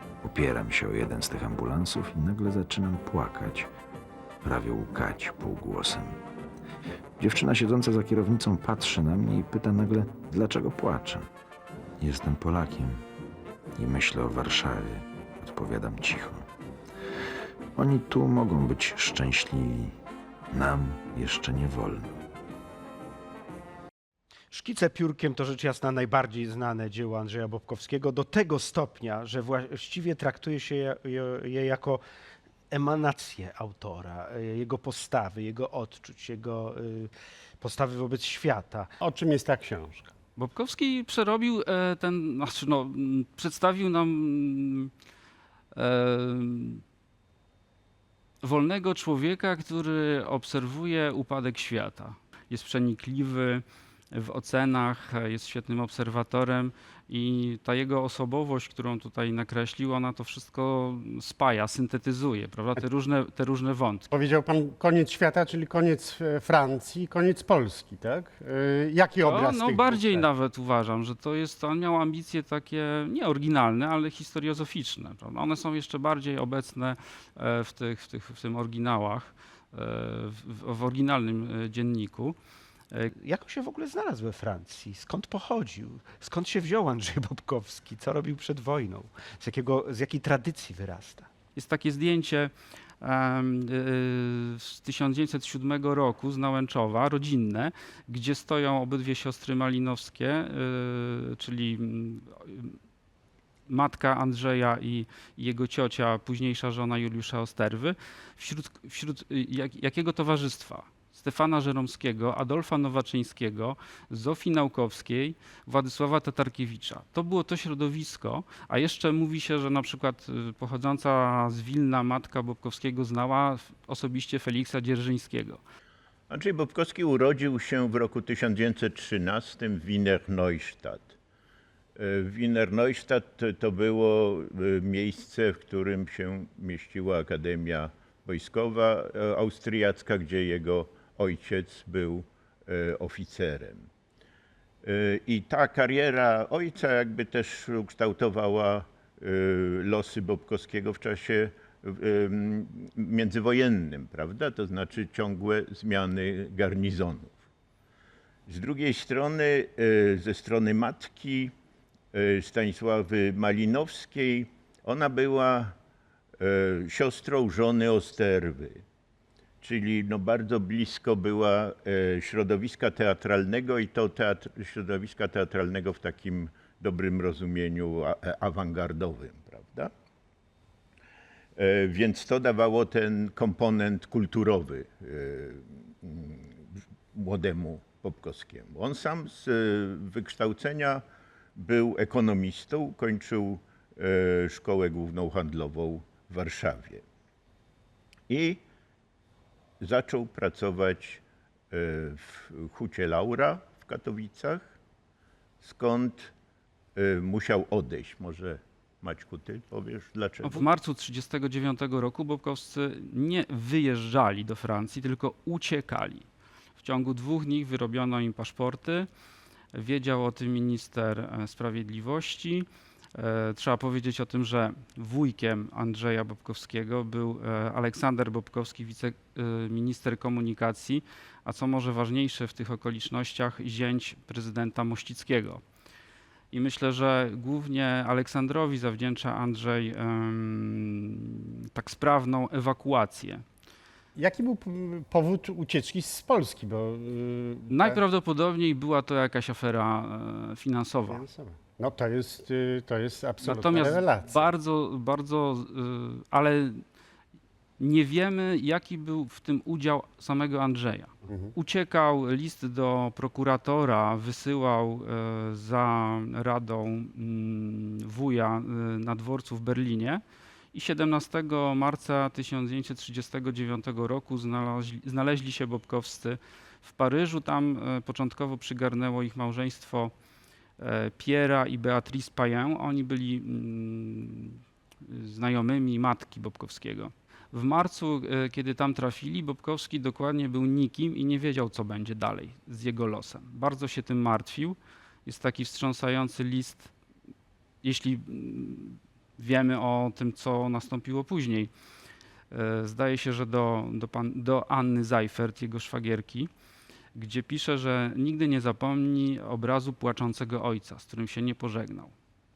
Opieram się o jeden z tych ambulansów i nagle zaczynam płakać. Prawie łkać półgłosem. Dziewczyna siedząca za kierownicą patrzy na mnie i pyta nagle, dlaczego płaczę. Jestem Polakiem i myślę o Warszawie. Odpowiadam cicho. Oni tu mogą być szczęśliwi. Nam jeszcze nie wolno. Szkice piórkiem to rzecz jasna najbardziej znane dzieło Andrzeja Bobkowskiego do tego stopnia, że właściwie traktuje się je, jako emanację autora, y, jego postawy, jego odczuć, jego y, postawy wobec świata. O czym jest ta książka? Bobkowski przerobił e, ten, znaczy no, przedstawił nam e, wolnego człowieka, który obserwuje upadek świata. Jest przenikliwy w ocenach, e, jest świetnym obserwatorem i ta jego osobowość, którą tutaj nakreślił, ona to wszystko spaja, syntetyzuje, prawda? Te różne, te różne wątki. Powiedział pan koniec świata, czyli koniec e, Francji, koniec Polski, tak? E, Jaki No, obraz no bardziej dwóch nawet uważam, że to jest, on miał ambicje takie nie oryginalne, ale historiozoficzne. Prawda? One są jeszcze bardziej obecne e, w tych, w tych w tym oryginałach, w, w- oryginalnym dzienniku. E, Jak on się w ogóle znalazł we Francji? Skąd pochodził? Skąd się wziął Andrzej Bobkowski? Co robił przed wojną? Z, jakiego, z jakiej tradycji wyrasta? Jest takie zdjęcie y, z 1907 roku z Nałęczowa, rodzinne, gdzie stoją obydwie siostry Malinowskie, y, czyli mm, matka Andrzeja i jego ciocia, późniejsza żona Juliusza Osterwy. Wśród, wśród jak, jakiego towarzystwa? Stefana Żeromskiego, Adolfa Nowaczyńskiego, Zofii Naukowskiej, Władysława Tatarkiewicza. To było to środowisko, a jeszcze mówi się, że na przykład y, pochodząca z Wilna matka Bobkowskiego znała osobiście Feliksa Dzierżyńskiego. Andrzej Bobkowski urodził się w roku 1913 w Wiener Neustadt. E, Wiener Neustadt to- było e, miejsce, w którym się mieściła Akademia Wojskowa Austriacka, gdzie jego ojciec był e, oficerem. E, I ta kariera ojca jakby też ukształtowała e, losy Bobkowskiego w czasie międzywojennym, prawda? To znaczy ciągłe zmiany garnizonów. Z drugiej strony, ze strony matki Stanisławy Malinowskiej, ona była siostrą żony Osterwy czyli no bardzo blisko była e, środowiska teatralnego i to teatr, środowiska teatralnego w takim dobrym rozumieniu e, awangardowym, prawda? E, Więc to dawało ten komponent kulturowy młodemu Popkowskiemu. On sam z wykształcenia był ekonomistą, kończył szkołę główną handlową w Warszawie. I zaczął pracować e, w Hucie Laura w Katowicach, skąd e, musiał odejść. Może Maćku, ty powiesz dlaczego? W marcu 1939 roku Bobkowscy nie wyjeżdżali do Francji, tylko uciekali. W ciągu dwóch dni wyrobiono im paszporty. Wiedział o tym minister e, sprawiedliwości. E, Trzeba powiedzieć o tym, że wujkiem Andrzeja Bobkowskiego był e, Aleksander Bobkowski, wiceminister komunikacji, a co może ważniejsze w tych okolicznościach, zięć prezydenta Mościckiego. I myślę, że głównie Aleksandrowi zawdzięcza Andrzej tak sprawną ewakuację. Jaki był powód ucieczki z Polski? Bo, yy, Najprawdopodobniej była to jakaś afera e, finansowa. finansowa. No to jest, yy, to jest absolutna Natomiast rewelacja. bardzo, bardzo, y, ale nie wiemy, jaki był w tym udział samego Andrzeja. Mhm. Uciekał, list do prokuratora wysyłał e, za radą mm, wuja na dworcu w Berlinie i 17 marca 1939 roku znaleźli, znaleźli się Bobkowscy w Paryżu. Tam początkowo przygarnęło ich małżeństwo Piera i Beatrice Payen. Oni byli mm, znajomymi matki Bobkowskiego. W marcu, e, kiedy tam trafili, Bobkowski dokładnie był nikim i nie wiedział, co będzie dalej z jego losem. Bardzo się tym martwił. Jest taki wstrząsający list, jeśli mm, wiemy o tym, co nastąpiło później. E, Zdaje się, że do, do, pan, do Anny Seifert, jego szwagierki, gdzie pisze, że nigdy nie zapomni obrazu płaczącego ojca, z którym się nie pożegnał.